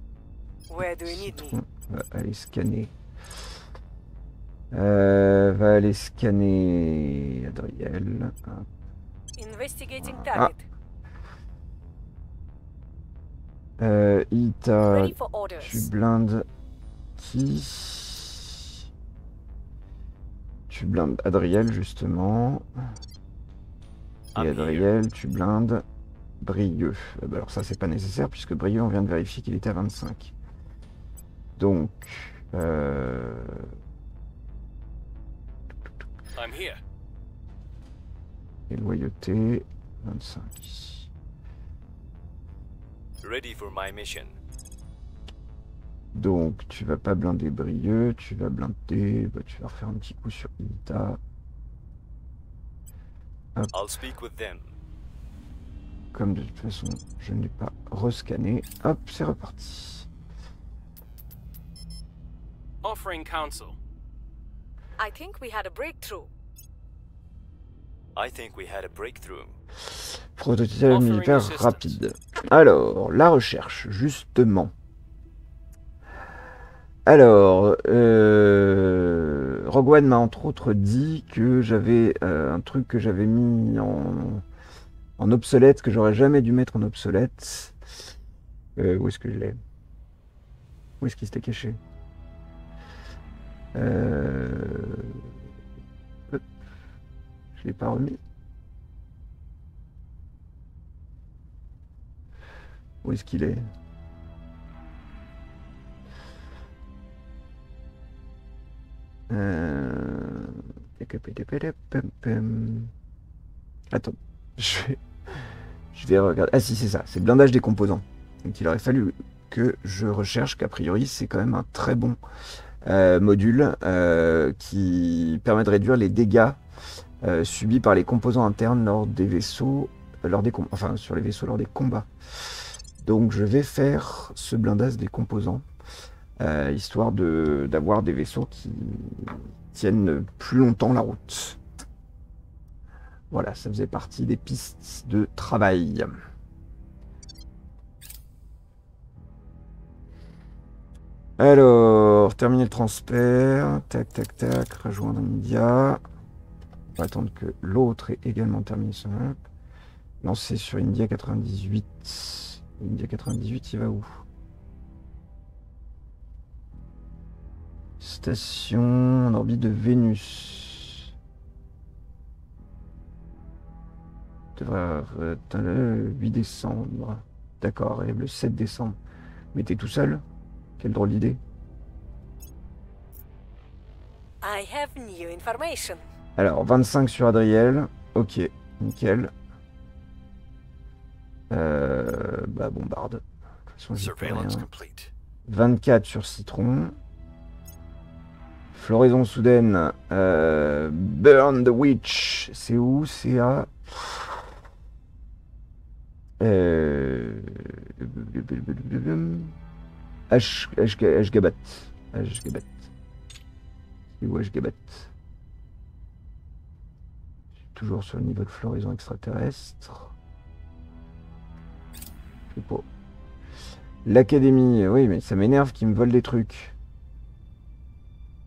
Where do you need me? Citron va aller scanner. Euh, va aller scanner Adriel. Ah. target. Euh, Ita, tu blindes qui Tu blindes Adriel, justement. Et here. Adriel, tu blindes Brieux. Euh, bah alors ça, c'est pas nécessaire, puisque Brieux, on vient de vérifier qu'il était à 25. Donc... Euh... I'm here. Et loyauté, 25 ici. Ready for my mission. Donc, tu vas pas blinder Brieux, tu vas blinder... Bah, tu vas refaire un petit coup sur Ita. I'll speak with them. Comme de toute façon, je n'ai pas rescanné. Hop, c'est reparti. Offering counsel. I think we had a breakthrough. I think we had a breakthrough. Prototype militaire rapide. Alors, la recherche, justement. Alors, euh, Rogue One m'a entre autres dit que j'avais euh, un truc que j'avais mis en, obsolète, que j'aurais jamais dû mettre en obsolète. Euh, où est-ce que je l'ai? Où est-ce qu'il s'était caché? Euh... Je l'ai pas remis. Où est-ce qu'il est? Euh, Attends, je vais, je vais regarder. Ah si, c'est ça, c'est blindage des composants. Donc il aurait fallu que je recherche qu'a priori c'est quand même un très bon euh, module euh, qui permet de réduire les dégâts subis par les composants internes lors des vaisseaux, lors des enfin sur les vaisseaux lors des combats. Donc je vais faire ce blindage des composants, euh, histoire de d'avoir des vaisseaux qui tiennent plus longtemps la route. Voilà, ça faisait partie des pistes de travail. Alors, terminer le transfert. Tac, tac, tac. Rejoindre India. On va attendre que l'autre ait également terminé son map. Lancer sur India 98. India 98, il va où? Station en orbite de Vénus. Devrait être le 8 décembre. D'accord, et le 7 décembre. Mais t'es tout seul? Quelle drôle d'idée. I have new information. Alors, 25 sur Adriel. Ok, nickel. Euh, bah, bombarde. De toute façon, j'y peux Surveillance rien. complete. 24 sur Citron. Floraison soudaine. euh, Burn the Witch. C'est où C'est à. Euh... Ash- Ash- Ashgabat. Ashgabat. C'est où Je suis Toujours sur le niveau de floraison extraterrestre. Je sais pas. L'académie, oui, mais ça m'énerve qu'ils me volent des trucs.